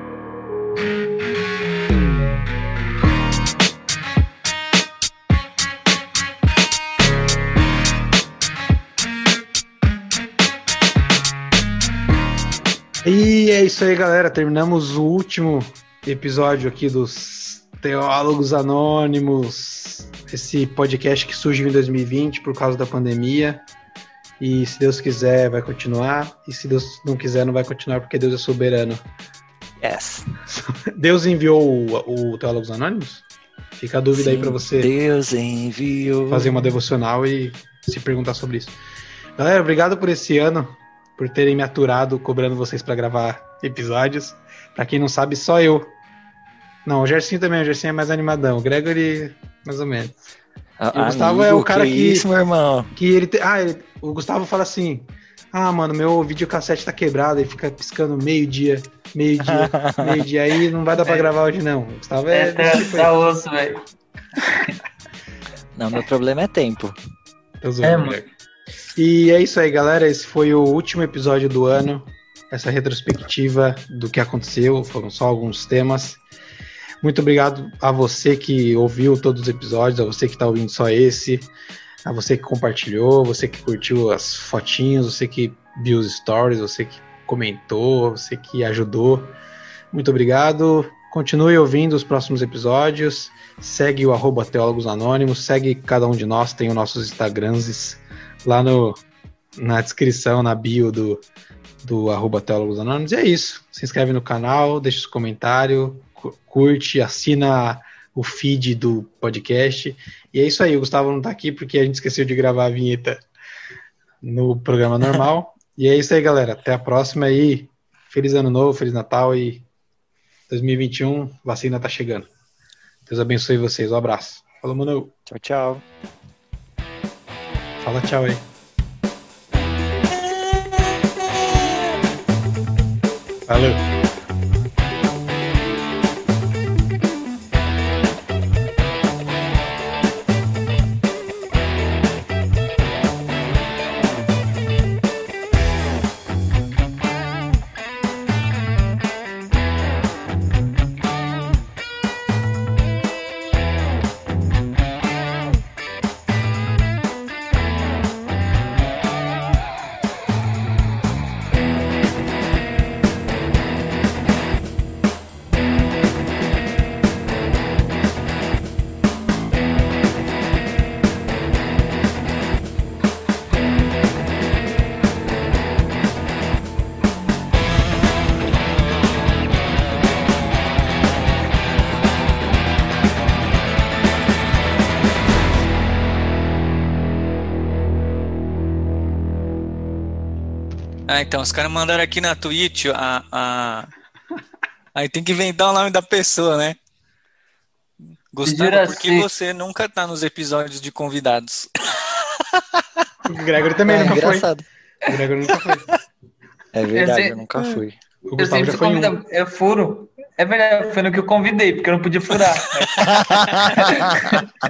E é isso aí, galera. Terminamos o último episódio aqui dos Teólogos Anônimos. Esse podcast que surgiu em 2020 por causa da pandemia. E se Deus quiser, vai continuar. E se Deus não quiser, não vai continuar, porque Deus é soberano. Yes. Deus enviou o, o Teólogos Anônimos? Fica a dúvida aí Sim, pra você Deus enviou. fazer uma devocional e se perguntar sobre isso. Galera, obrigado por esse ano, por terem me aturado cobrando vocês pra gravar episódios. Pra quem não sabe, só eu. Não, o Gersinho também, o Gersinho é mais animadão. O Gregory, mais ou menos. Ah, E o Gustavo é o cara que- Isso, meu irmão. Que ele te- Ah, ele- o Gustavo fala assim: Ah, mano, meu videocassete tá quebrado, ele fica piscando meio-dia, meio-dia, meio-dia aí, não vai dar pra gravar hoje, não. O Gustavo é. É, tá, tipo tá osso, velho. Não, meu problema é tempo. É, mano. E é isso aí, galera. Esse foi o último episódio do ano. Essa retrospectiva do que aconteceu. Foram só alguns temas. Muito obrigado a você que ouviu todos os episódios, a você que está ouvindo só esse, a você que compartilhou, você que curtiu as fotinhos, você que viu os stories, você que comentou, você que ajudou. Muito obrigado. Continue ouvindo os próximos episódios. Segue o arroba Teólogos Anônimos. Segue cada um de nós. Tem os nossos Instagrams lá no, na descrição, na bio do, do arroba Teólogos Anônimos. E é isso. Se inscreve no canal, deixa os comentários, cu- curte, assina o feed do podcast. E é isso aí. O Gustavo não tá aqui porque a gente esqueceu de gravar a vinheta no programa normal. e é isso aí, galera. Até a próxima aí. Feliz Ano Novo, Feliz Natal e 2021, vacina tá chegando. Deus abençoe vocês. Um abraço. Falou, mano. Tchau, tchau. Fala tchau aí. Valeu. Então, os caras mandaram aqui na Twitch a, a... Aí tem que inventar o nome da pessoa, né? Gustavo, por que você nunca tá nos episódios de convidados? O Gregory também É nunca engraçado. foi. O Gregory nunca foi. É verdade, sei- eu nunca fui. O Eu Gustavo sempre em um. Eu furo. É verdade, foi no que eu convidei, porque eu não podia furar.